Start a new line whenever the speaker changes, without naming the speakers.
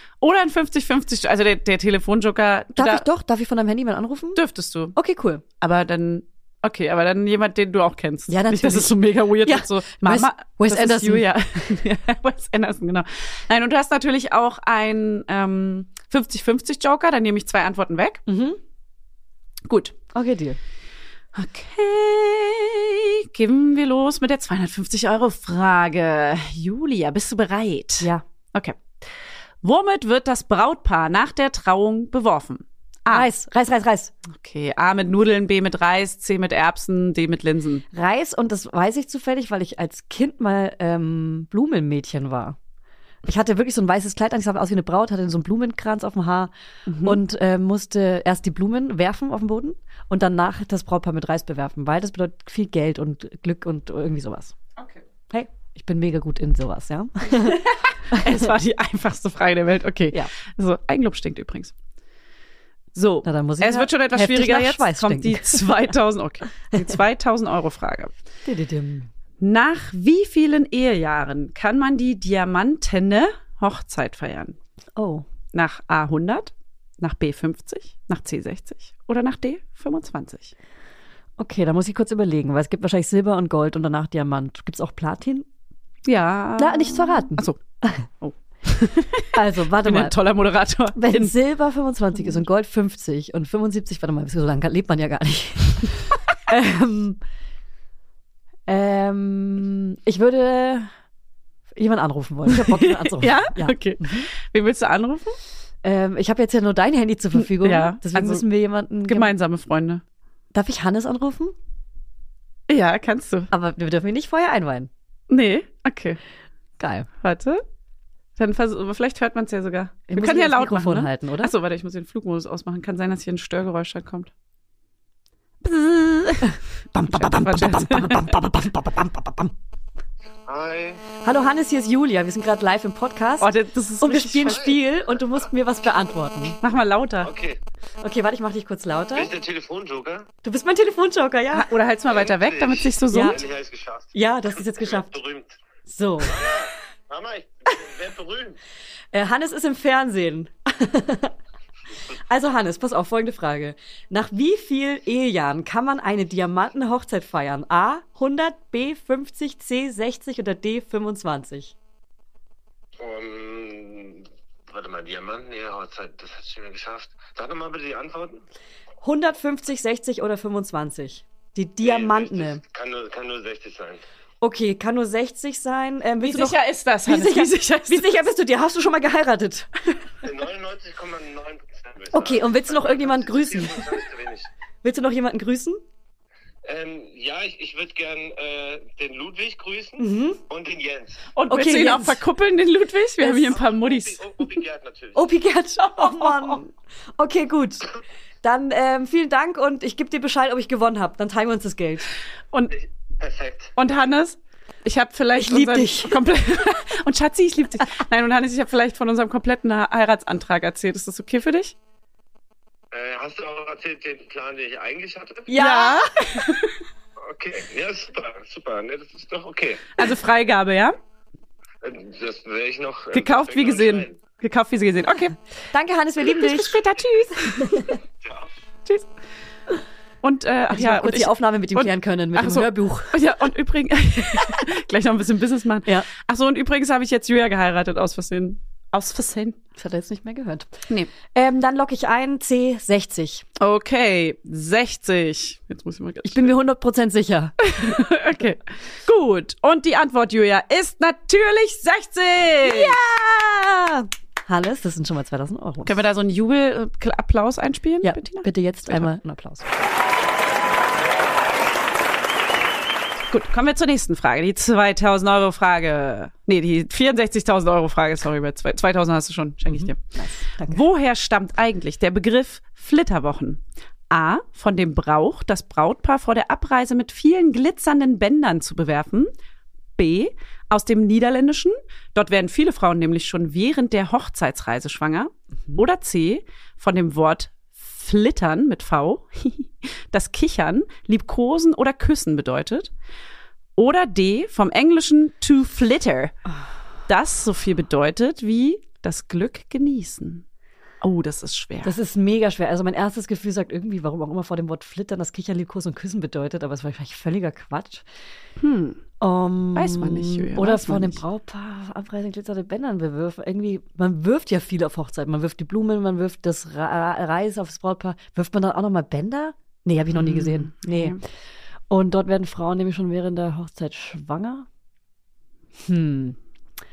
Oder ein 50-50, also der, der Telefonjoker,
Darf
da
ich doch, darf ich von deinem Handy mal anrufen?
dürftest du.
Okay, cool.
Aber dann, okay, aber dann jemand, den du auch kennst.
Ja,
Nicht, das
natürlich.
ist so mega weird
Ja,
und so.
Wes-
Mama,
Wes
das
Anderson.
Ist Julia. ja, Wes Anderson, genau. Nein, und du hast natürlich auch einen ähm, 50-50 Joker, dann nehme ich zwei Antworten weg.
Mhm.
Gut.
Okay, Deal.
Okay, gehen wir los mit der 250-Euro-Frage. Julia, bist du bereit?
Ja.
Okay. Womit wird das Brautpaar nach der Trauung beworfen? Ah.
Reis, Reis, Reis, Reis.
Okay, A mit Nudeln, B mit Reis, C mit Erbsen, D mit Linsen.
Reis und das weiß ich zufällig, weil ich als Kind mal ähm, Blumenmädchen war. Ich hatte wirklich so ein weißes Kleid an, ich sah aus wie eine Braut, hatte so einen Blumenkranz auf dem Haar
Mhm.
und äh, musste erst die Blumen werfen auf den Boden und danach das Brautpaar mit Reis bewerfen, weil das bedeutet viel Geld und Glück und irgendwie sowas.
Okay.
Hey, ich bin mega gut in sowas, ja?
Es war die einfachste Frage der Welt. Okay.
Ja.
So, ein Glob stinkt übrigens. So.
Na, dann muss ich
es
ja
wird schon etwas
heftig
schwieriger
nach
jetzt.
Schweiß
kommt die
stinken.
2000, okay. Die 2000 Euro Frage.
Dididim.
Nach wie vielen Ehejahren kann man die diamantene Hochzeit feiern?
Oh,
Nach A 100, nach B 50, nach C 60 oder nach D 25?
okay, da muss ich kurz überlegen, weil es gibt wahrscheinlich Silber und Gold und danach Diamant. Gibt es auch Platin?
Ja.
Na, nichts verraten.
Achso,
Also, warte
bin
mal.
ein toller Moderator.
Wenn Silber 25 ist und Gold 50 und 75, warte mal, so lange lebt man ja gar nicht. ähm, ähm, ich würde jemanden anrufen wollen. Ich habe Bock, jemanden anzurufen.
Ja?
Ja. Mhm.
Okay. Wen willst du anrufen?
Ähm, ich habe jetzt ja nur dein Handy zur Verfügung.
Ja,
Deswegen
also
müssen wir jemanden.
Gemeinsame Freunde.
Darf ich Hannes anrufen?
Ja, kannst du.
Aber wir dürfen ihn nicht vorher einweihen.
Nee, okay.
Geil.
Warte. Dann vers aber vielleicht hört man es ja sogar.
Ich
wir
muss
können
ihn
ja
ans
laut
Mikrofon
machen. Ne?
halten, oder?
Achso, warte, ich muss den Flugmodus ausmachen. Kann sein, dass hier ein Störgeräusch dann kommt.
Bam, bam, bam, bam, bam, bam, bam, bam, bam, bam, bam, bam, bam, bam, bam.
Hi.
Hallo Hannes, hier ist Julia. Wir sind gerade live im Podcast.
Oh, das das ist
und wir
richtig
spielen ein
ver-
Spiel und du musst mir was beantworten.
Mach mal lauter.
Okay.
Okay, warte, ich mach dich kurz lauter.
Bin ich der Telefonjoker?
Du bist mein Telefonjoker, ja?
Oder halt's mal weiter weg, damit es nicht so
Ja.
summt.
Endlich habe ich es geschafft.
Ja, das ist jetzt
Ich
geschafft.
werd berühmt.
So.
Mama, ich werde berühmt.
Äh, Hannes ist im Fernsehen. also Hannes, pass auf, folgende Frage. Nach wie viel Ehejahren kann man eine Diamantenhochzeit feiern? A 100, B 50, C 60 oder D 25?
Um, warte mal, Diamanten, ja, oh, das hast du mir geschafft. Sag doch mal bitte die Antworten.
150, 60 oder 25? Die Diamantene.
60. Kann nur, kann nur 60 sein.
Okay, kann nur 60 sein.
Wie
Ähm, willst du noch-
sicher ist das,
wie
Hannes?
sicher,
Wie sicher ist
wie sicher bist du dir? Hast du schon mal geheiratet?
99,9 Prozent.
Okay, und willst du noch irgendjemanden grüßen? Willst du noch jemanden grüßen?
Ähm, ja, ich, ich würde gern äh, den Ludwig grüßen
Mhm.
und den Jens.
Und willst
Okay,
du ihn auch
jetzt.
verkuppeln, den Ludwig? Wir haben hier ein paar Muddis.
Und, und den Gerd natürlich.
Opi Gerd. Oh Mann. Okay, gut. Dann ähm, vielen Dank und ich gebe dir Bescheid, ob ich gewonnen habe. Dann teilen wir uns das Geld.
Und,
Perfekt.
und Hannes, ich habe vielleicht
Ich lieb
unseren
dich.
komple- und Schatzi, ich liebe dich. Nein, und Hannes, ich habe vielleicht von unserem kompletten He- Heiratsantrag erzählt. Ist das okay für dich?
Äh, hast du auch erzählt den Plan, den ich eigentlich hatte?
Ja.
Okay, ja, super, super. Ne, das ist doch okay.
Also Freigabe, ja?
Ähm, Das werde ich noch. äh,
Gekauft
werd
wie
ich noch
gesehen.
entscheiden.
Gekauft wie sie gesehen. Okay.
Danke, Hannes, wir lieben
Bis
dich.
später. Tschüss.
Ja.
Tschüss. Und äh, ach
Ich ja,
ja,
kurz
und
die
ich,
Aufnahme mit ihm
und-
klären können, mit
ach
dem
so.
Hörbuch.
ja, und übrigens gleich noch ein bisschen Business machen.
Ja.
Ach so, und übrigens habe ich jetzt Julia geheiratet aus Versehen. Aus Versehen.
Das hat er jetzt nicht mehr gehört.
Nee.
Ähm, dann locke ich ein C60.
Okay, 60. Jetzt muss ich mal ganz
Ich bin mir 100% sicher.
Okay. Gut. Und die Antwort, Julia, ist natürlich 60.
Ah. Hannes, das sind schon mal 2000 Euro.
Können wir da so einen Jubelapplaus einspielen,
ja,
Bettina?
bitte jetzt einmal einen Applaus.
Gut, kommen wir zur nächsten Frage. Die 2000 Euro Frage. Nee, die 64.000 Euro Frage. Sorry, bei zwei- 2000 hast du schon. Schenke
Mhm.
ich dir.
danke.
Woher stammt eigentlich der Begriff Flitterwochen? A. Von dem Brauch, das Brautpaar vor der Abreise mit vielen glitzernden Bändern zu bewerfen. B. Aus dem Niederländischen. Dort werden viele Frauen nämlich schon während der Hochzeitsreise schwanger. Oder C. Von dem Wort flittern mit V, das Kichern, Liebkosen oder Küssen bedeutet. Oder D. Vom Englischen to flitter, das so viel bedeutet wie das Glück genießen. Oh, das ist schwer.
Das ist mega schwer. Also mein erstes Gefühl sagt irgendwie, warum auch immer vor dem Wort flittern, das Kicherliebkos und Küssen bedeutet, aber es war vielleicht völliger Quatsch. Hm.
Weiß man nicht, Julia,
Oder
weiß man
vor dem
nicht.
Brautpaar abreißen glitzernde Bändern. Wir wirfen irgendwie, man wirft ja viel auf Hochzeit. Man wirft die Blumen, man wirft das Ra Reis aufs Brautpaar. Wirft man dann auch nochmal Bänder? Nee, habe ich
Hm,
noch nie gesehen. Nee. Und dort werden Frauen nämlich schon während der Hochzeit schwanger. Hm.